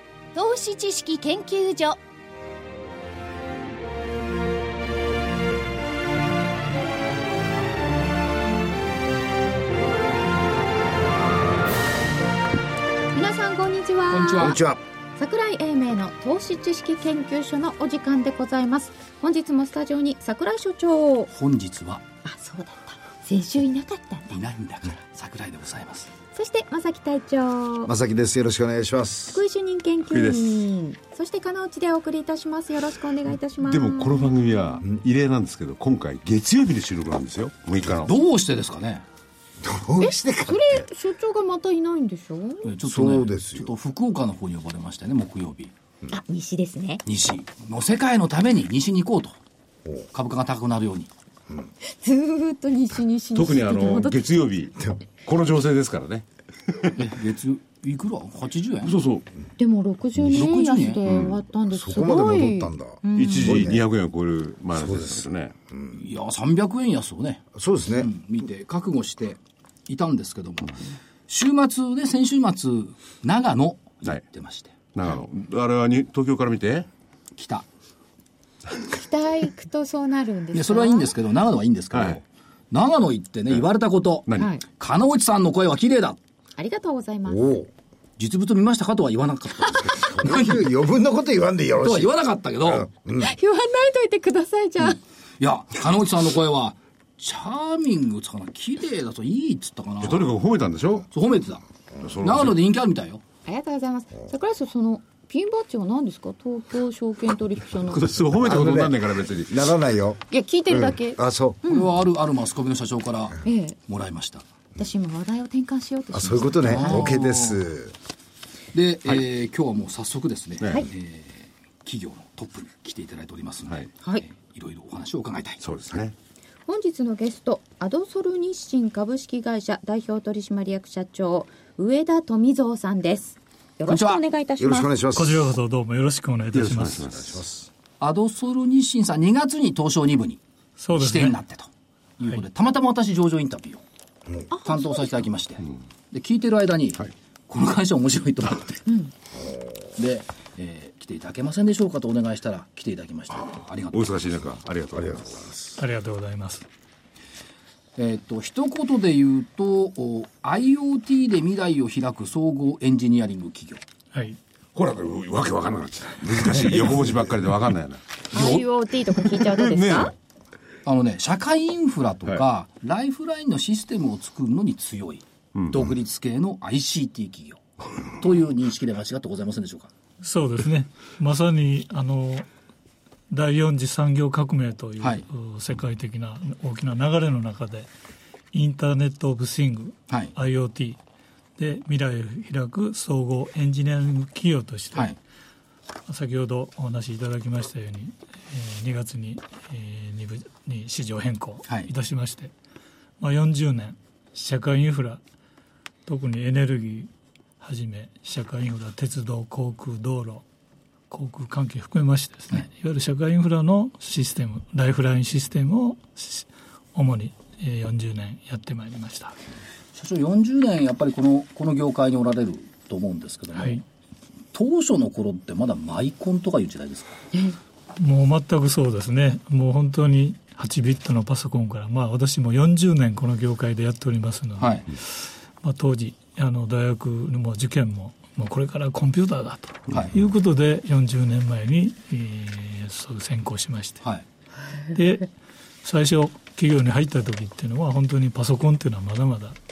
投資知識研究所。皆さんこんにちは。こんにちは。こんにちは。桜井英明の投資知識研究所のお時間でございます。本日もスタジオに桜井所長。本日は。あそうだった。先週いなかったんだいないんだから桜井でございますそして正木隊長。まさきです。よろしくお願いします。福井主任研究員。そして金内でお送りいたします。よろしくお願いいたします。でもこの番組は異例なんですけど今回月曜日で収録なんですよ。6日の。どうしてですかね？どうしてかそれ所長がまたいないんでしょ？えちょっとねそうですよ。ちょっと福岡の方に呼ばれましてね木曜日。あ西ですね。西。もう世界のために西に行こうと。株価が高くなるように。ずーっと西西西特にあの月曜日この情勢ですからね。え 月いくら？80円？そうそう。でも62円安で60終わったんです。そこまで戻ったんだ。一時200円を超える前のですね。いや300円安をね。そうですね。見て覚悟していたんですけども。週末で先週末長野行ってまして、長野。あれはに東京から見て？北北へ行くとそうなるんですか？いやそれはいいんですけど長野はいいんですけど、はい。長野行ってね言われたこと。何、はい。金内さんの声は綺麗だありがとうございます。実物見ましたか？とは言わなかったんですけど。余分なこと言わんでよろしい。とは言わなかったけど、うん。言わないといてくださいじゃあ、いや金内さんの声はチャーミングつかな綺麗だといいっつったかな。とにかく褒めたんでしょ？そう褒めてた。長野で人気あるみたいよ。ありがとうございます。桜井さんそのピンバッジは何ですか？東京証券取引所の。今年すごい褒めたことになんないから別に。ならないよ。いや聞いてるだけ、あ、そう。これはあるあるマスコミの社長からええ。もらいました私今話題を転換しようとしまあ、した。そういうことね。OK です。で、えー今日はもう早速ですね、はい。えー企業のトップに来ていただいておりますので、はい。はい。いろいろお話を伺いたい。そうですね。本日のゲストアドソル日清株式会社代表取締役社長上田富蔵さんです。よろしくお願いいたしよろますしくお願いします。こちらこそどうもよろしくお願いいたしまよろしくお願いす。しますアドソル日清さん2月に東証2部にそうですね。指定になっ。てということで、たまたま私上場インタビューを担当させていただきまして、で聞いてる間に、はい。この会社面白いと思って、で、えー来ていただけませんでしょうかとお願いしたら来ていただきましてありがとうお忙しい中ありがとうございます。ありがとうございます。えっ、と一言で言うとお IoT で未来を開く総合エンジニアリング企業。はい。ほらわけわかんなくなっちゃった。難しい。横文字ばっかりでわかんないよな IoT とか聞いちゃうとですか、ねあのね社会インフラとか、ライフラインのシステムを作るのに強い、独立系の ICT 企業。という認識で間違ってございませんでしょうか？そうですね。まさに、あの、第四次産業革命という、はい。う世界的な大きな流れの中で、インターネット・オブ・シング、はい。IoT で未来を開く総合エンジニアリング企業として、はい。先ほどお話しいただきましたように、えー2月に、えー、2部に市場変更はい。いたしまして、まあ、40年社会インフラ特にエネルギーはじめ社会インフラ鉄道航空道路航空関係含めましてですね、い、わゆる社会インフラのシステムライフラインシステムをし主に、えー40年やってまいりました。社長40年やっぱりこのこの業界におられると思うんですけども、はい。当初の頃ってまだマイコンとかいう時代ですか？もう全くそうですね。もう本当に8ビットのパソコンから、まあ私も40年この業界でやっておりますので、はい。まあ当時、あの大学のも受験も、もうこれからコンピューターだと、はい。い、うことで40年前に、えーそう専攻しまして、はい。で、最初企業に入った時っていうのは本当にパソコンっていうのはまだまだ